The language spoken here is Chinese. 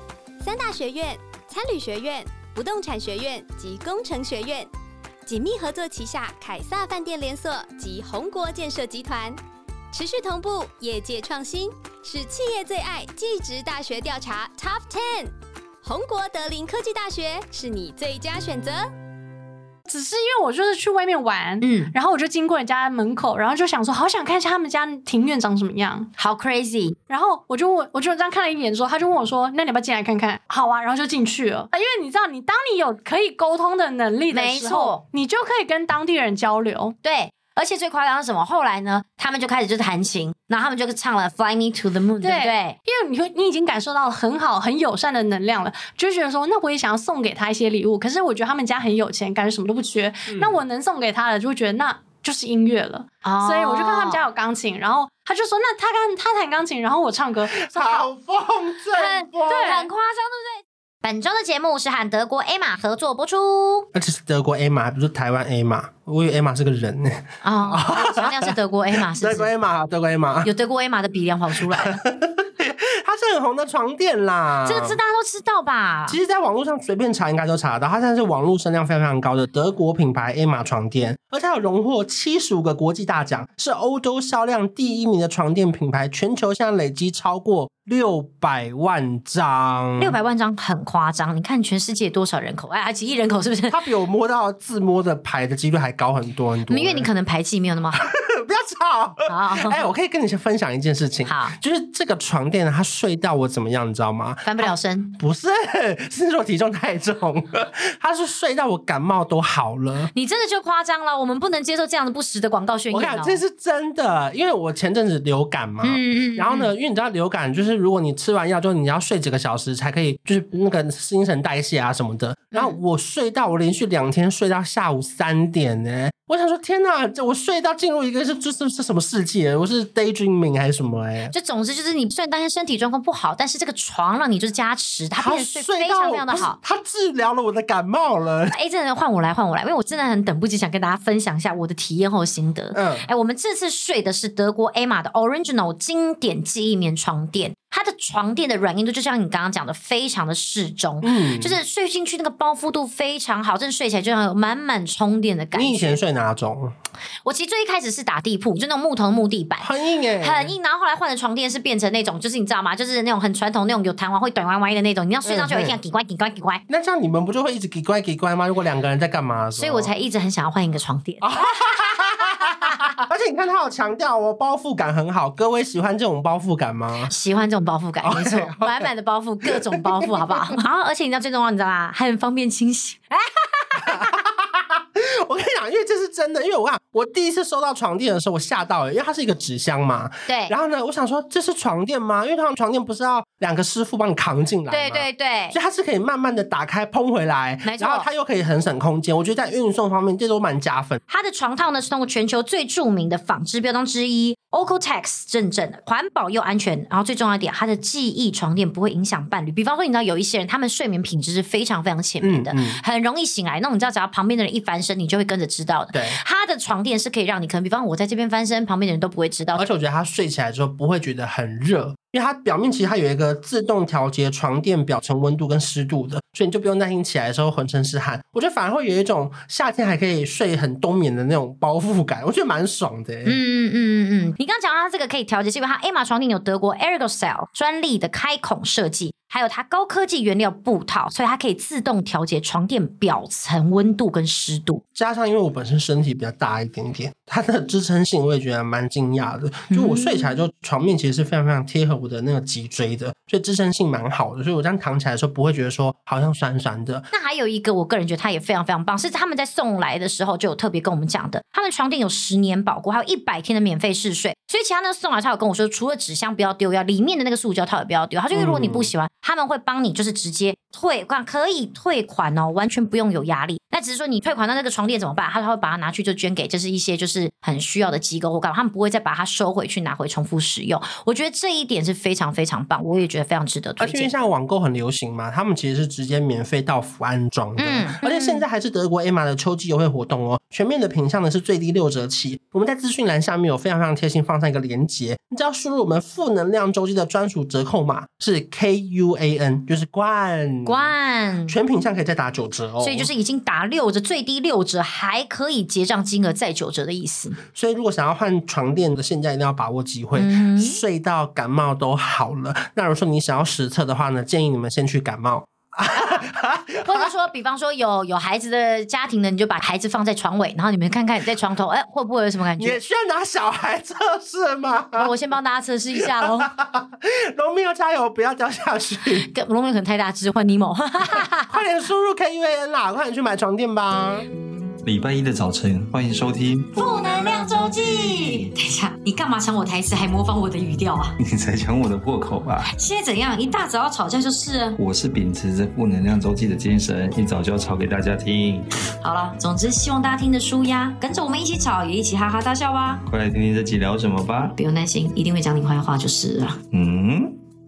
三大学院、参旅学院、不动产学院及工程学院紧密合作旗下凯撒饭店连锁及红国建设集团，持续同步业界创新，是企业最爱技职大学调查 Top Ten。红国德林科技大学是你最佳选择。只是因为我就是去外面玩，嗯，然后我就经过人家门口，然后就想说好想看一下他们家庭院长什么样，好 crazy，然后我就问，我就这样看了一眼之后，他就问我说：“那你要不要进来看看？”好啊，然后就进去了。啊，因为你知道，你当你有可以沟通的能力的没时候错，你就可以跟当地人交流。对。而且最夸张是什么？后来呢，他们就开始就弹琴，然后他们就唱了《Fly Me to the Moon》，对不对？因为你会，你已经感受到了很好、很友善的能量了，就觉得说，那我也想要送给他一些礼物。可是我觉得他们家很有钱，感觉什么都不缺。那我能送给他的，就会觉得那就是音乐了。哦所以我就看他们家有钢琴，然后他就说：“那他跟他弹钢琴，然后我唱歌。”好风很正风，对，很夸张，对不对？本周的节目是和德国 A 玛合作播出而且是德国 A 马，不是台湾 A 马。我以为 A 马是个人呢。哦，强调是德国 A 玛，是不德国是？ A 马，德国 A 马，有德国 A 玛的鼻梁跑出来 了，它是很红的床垫啦。这个知大家都知道吧？其实，在网络上随便查应该都查得到，它现在是网络声量非常非常高的德国品牌 A 玛床垫，而它有荣获七十五个国际大奖，是欧洲销量第一名的床垫品牌，全球现在累积超过六百万张。六百万张很夸张，你看全世界多少人口？哎，几亿人口是不是？它比我摸到自摸的牌的几率还高很多很多。因为你可能排气没有那么好。 不要吵。 好 哎、我可以跟你先分享一件事情，好就是这个床垫呢它睡到我怎么样，你知道吗？ 翻不了身。不是，是说体重太重了，它是睡到我感冒都好了。你真的就夸张了，我们不能接受这样的不实的广告宣我言看哦。这是真的，因为我前阵子流感嘛。嗯嗯嗯然后呢，因为你知道流感就是，如果你吃完药之后，你要睡几个小时才可以，就是那个新陈代谢啊什么的。然后嗯我睡到我连续两天睡到下午三点呢、我想说天哪，这我睡到进入一个是这是是什么世界？我是 daydreaming 还是什么、哎，就总之就是，你虽然当天身体状况不好，但是这个床让你就是加持，它他变得睡非睡到常非常的好。他治疗了我的感冒了。哎，真的换我来，换我来，因为我真的很等不及想跟大家分享一下我的体验后心得。嗯，哎，我们这次睡的是德国 A 玛的 Original 经典记忆棉床垫，它的床垫的软硬度就像你刚刚讲的，非常的适中，嗯就是睡进去那个包覆度非常好，真的睡起来就很有满满充电的感你以觉。前睡哪种？我其实最一开始是打地铺，就那种木头的木地板。很硬哎、很硬，然后后来换的床垫是变成那种，就是你知道吗？就是那种很传统那种有弹簧会短歪歪的那种，你要睡上去有一定要叽呱叽呱叽呱，那这样你们不就会一直给乖给乖吗？如果两个人在干嘛的时候所以我才一直很想要换一个床哦垫。而且你看，他有强调哦，包覆感很好。各位喜欢这种包覆感吗？ 喜欢这种包覆哦感，没错，满满的包覆，各种包覆，好不 好？然后，而且你知道最重要，你知道吗？还很方便清洗。我跟你讲，因为这是真的，因为我看我第一次收到床垫的时候，我吓到了，因为它是一个纸箱嘛。对，然后呢，我想说这是床垫吗？因为他们床垫不是要两个师傅帮你扛进来吗？对对对所，以它是可以慢慢的打开砰回来没，错然后它又可以很省空间。我觉得在运送方面，这都蛮加分。它的床套呢是通过全球最著名的纺织标章之一 Ocotex 认证的，环保又安全。然后最重要一点，它的记忆床垫不会影响伴侣。比方说，你知道有一些人，他们睡眠品质是非常非常浅眠的，嗯嗯很容易醒来。那我们知道，只要旁边的人一翻身，你就会跟着知道的。对，它的床垫是可以让你，可能比方我在这边翻身，旁边的人都不会知道而。且我觉得它睡起来之后不会觉得很热，因为它表面其实它有一个自动调节床垫表层温度跟湿度的，所以你就不用担心起来的时候浑身是汗。我觉得反而会有一种夏天还可以睡很冬眠的那种包覆感，我觉得蛮爽的、欸。嗯嗯嗯嗯，你刚刚讲到它这个可以调节，是因为它 Emma 床垫有德国 Ergocell 专利的开孔设计，还有它高科技原料布套，所以它可以自动调节床垫表层温度跟湿度。加上因为我本身身体比较大一点点，它的支撑性我也觉得蛮惊讶的。就我睡起来之嗯后，床面其实是非常非常贴合我的那个脊椎的，所以支撑性蛮好的。所以我这样躺起来的时候不会觉得说好像酸酸的，那还有一个，我个人觉得它也非常非常棒，是他们在送来的时候就有特别跟我们讲的，他们床垫有十年保固，还有一百天的免费试睡。所以其他那个送来，他有跟我说，除了纸箱不要丢，要里面的那个塑胶套也不要丢。他就因为如果你不喜欢，他们会帮你就是直接退款，可以退款哦，完全不用有压力。那只是说你退款到那个床垫怎么办？他他会把它拿去就捐给就是一些就是很需要的机构或干嘛，他们不会再把它收回去拿回重复使用。我觉得这一点是非常非常棒，我也觉得非常值得推而且因为荐现。在网购很流行嘛，他们其实是直接免费到府安装的。嗯而且现在还是德国 Emma 的秋季优惠活动哦，全面的品项呢是最低六折起。我们在资讯栏下面有非常非常贴心放上一个链接，你只要输入我们负能量周期的专属折扣码是 K U A N，就是冠，冠，全品项可以再打九折哦。所以就是已经打六折，最低六折，还可以结账金额再九折的意 思。所以如果想要换床垫的，现在一定要把握机会。嗯哼睡到感冒都好了，那如果说你想要实测的话呢，建议你们先去感冒。嗯或者说，比方说有有孩子的家庭呢，你就把孩子放在床尾，然后你们看看在床头，哎，会不会有什么感你觉也？需要拿小孩测试吗？ 好我先帮大家测试一下喽。罗密欧加油，不要掉 下去！跟罗密欧可能太大只，换尼 莫。快点输入 K U A N 啦，快点去买床垫吧。嗯礼拜一的早晨，欢迎收听。 负能量周记。等一下，你干嘛抢我台词，还模仿我的语调啊？你才抢我的破口吧！现在怎样？一大早要吵架就是了。我是秉持着负能量周记的精神，一早就要吵给大家听，好了，总之希望大家听得舒压，跟着我们一起吵，也一起哈哈大笑吧。快来听听这集聊什么吧。不用担心，一定会讲你坏话就是了。嗯，